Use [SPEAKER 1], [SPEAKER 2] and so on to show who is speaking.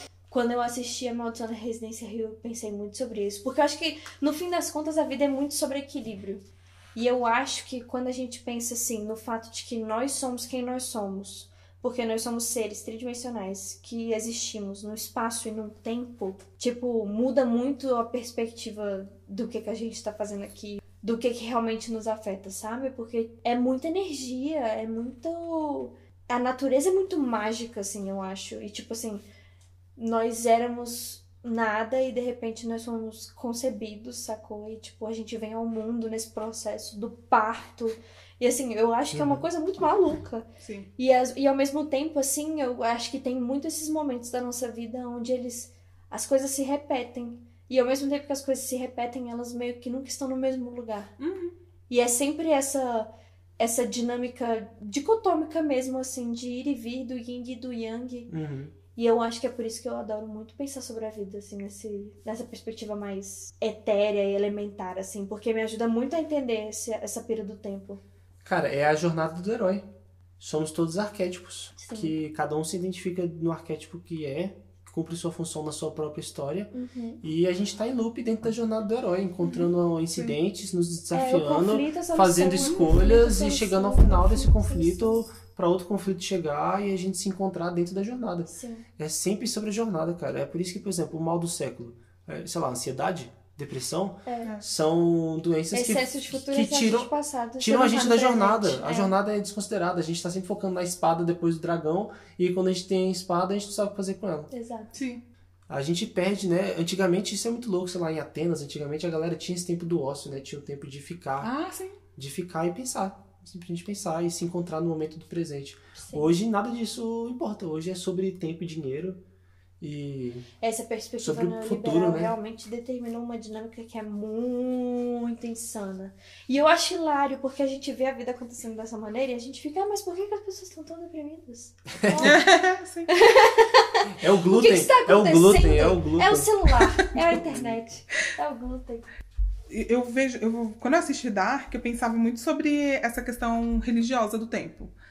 [SPEAKER 1] Quando eu assisti a Maldição da Residência Rio, eu pensei muito sobre isso. Porque eu acho que, no fim das contas, a vida é muito sobre equilíbrio. E eu acho que quando a gente pensa assim, no fato de que nós somos quem nós somos, porque nós somos seres tridimensionais que existimos no espaço e no tempo, tipo, muda muito a perspectiva do que, que a gente tá fazendo aqui, do que, que realmente nos afeta, sabe? Porque é muita energia, é muito. A natureza é muito mágica, assim, eu acho. E, tipo assim, nós éramos nada e de repente nós fomos concebidos, sacou? E tipo, a gente vem ao mundo nesse processo do parto. E assim, eu acho que é uma
[SPEAKER 2] Uhum.
[SPEAKER 1] coisa muito maluca.
[SPEAKER 3] Sim.
[SPEAKER 1] E, as- e ao mesmo tempo, assim, eu acho que tem muito esses momentos da nossa vida onde eles. as coisas se repetem. E ao mesmo tempo que as coisas se repetem, elas meio que nunca estão no mesmo lugar.
[SPEAKER 3] Uhum.
[SPEAKER 1] E é sempre essa essa dinâmica dicotômica mesmo, assim, de ir e vir, do yin e do yang.
[SPEAKER 2] Uhum.
[SPEAKER 1] E eu acho que é por isso que eu adoro muito pensar sobre a vida, assim, nesse, nessa perspectiva mais etérea e elementar, assim, porque me ajuda muito a entender esse, essa pira do tempo.
[SPEAKER 2] Cara, é a jornada do herói. Somos todos arquétipos.
[SPEAKER 1] Sim.
[SPEAKER 2] Que cada um se identifica no arquétipo que é, cumpre sua função na sua própria história. E a gente tá em loop dentro da jornada do herói, encontrando incidentes, nos
[SPEAKER 1] Uhum. É, o
[SPEAKER 2] desafiando,
[SPEAKER 1] conflito, é a solução,
[SPEAKER 2] fazendo
[SPEAKER 1] o
[SPEAKER 2] escolhas
[SPEAKER 1] conflito,
[SPEAKER 2] e
[SPEAKER 1] a
[SPEAKER 2] chegando ao
[SPEAKER 1] solução,
[SPEAKER 2] final desse
[SPEAKER 1] sim,
[SPEAKER 2] conflito para outro conflito chegar e a gente se encontrar dentro da jornada.
[SPEAKER 1] Sim.
[SPEAKER 2] É sempre sobre a jornada, cara. É por isso que, por exemplo, o mal do século, é, sei lá, ansiedade, depressão,
[SPEAKER 1] É.
[SPEAKER 2] são doenças que,
[SPEAKER 1] Excesso de futuro
[SPEAKER 2] que
[SPEAKER 1] excesso
[SPEAKER 2] tiram,
[SPEAKER 1] de passado.
[SPEAKER 2] tiram a gente da jornada. A
[SPEAKER 1] É.
[SPEAKER 2] jornada é desconsiderada. A gente tá sempre focando na espada depois do dragão e quando a gente tem a espada, a gente não sabe o que fazer com ela.
[SPEAKER 1] Exato.
[SPEAKER 3] Sim.
[SPEAKER 2] A gente perde, né? Antigamente isso é muito louco, sei lá, em Atenas, antigamente a galera tinha esse tempo do ócio, né? Tinha o tempo de ficar,
[SPEAKER 3] Ah, sim.
[SPEAKER 2] de ficar e pensar. Simplesmente pensar e se encontrar no momento do presente.
[SPEAKER 1] Sim.
[SPEAKER 2] Hoje nada disso importa. Hoje é sobre tempo e dinheiro. E
[SPEAKER 1] Essa perspectiva
[SPEAKER 2] Sobre o
[SPEAKER 1] neoliberal
[SPEAKER 2] futuro, né?
[SPEAKER 1] realmente determinou uma dinâmica que é muito insana. E eu acho hilário, porque a gente vê a vida acontecendo dessa maneira e a gente fica, ah, mas por que, que as pessoas estão tão deprimidas? Ó,
[SPEAKER 3] sim.
[SPEAKER 2] é o glúten.
[SPEAKER 1] está
[SPEAKER 2] é o glúten,
[SPEAKER 1] acontecendo?
[SPEAKER 2] é o glúten.
[SPEAKER 1] é o celular, é a internet, é o glúten.
[SPEAKER 3] E Eu vejo, eu, quando eu assisti Dark, eu pensava muito sobre essa questão religiosa do tempo.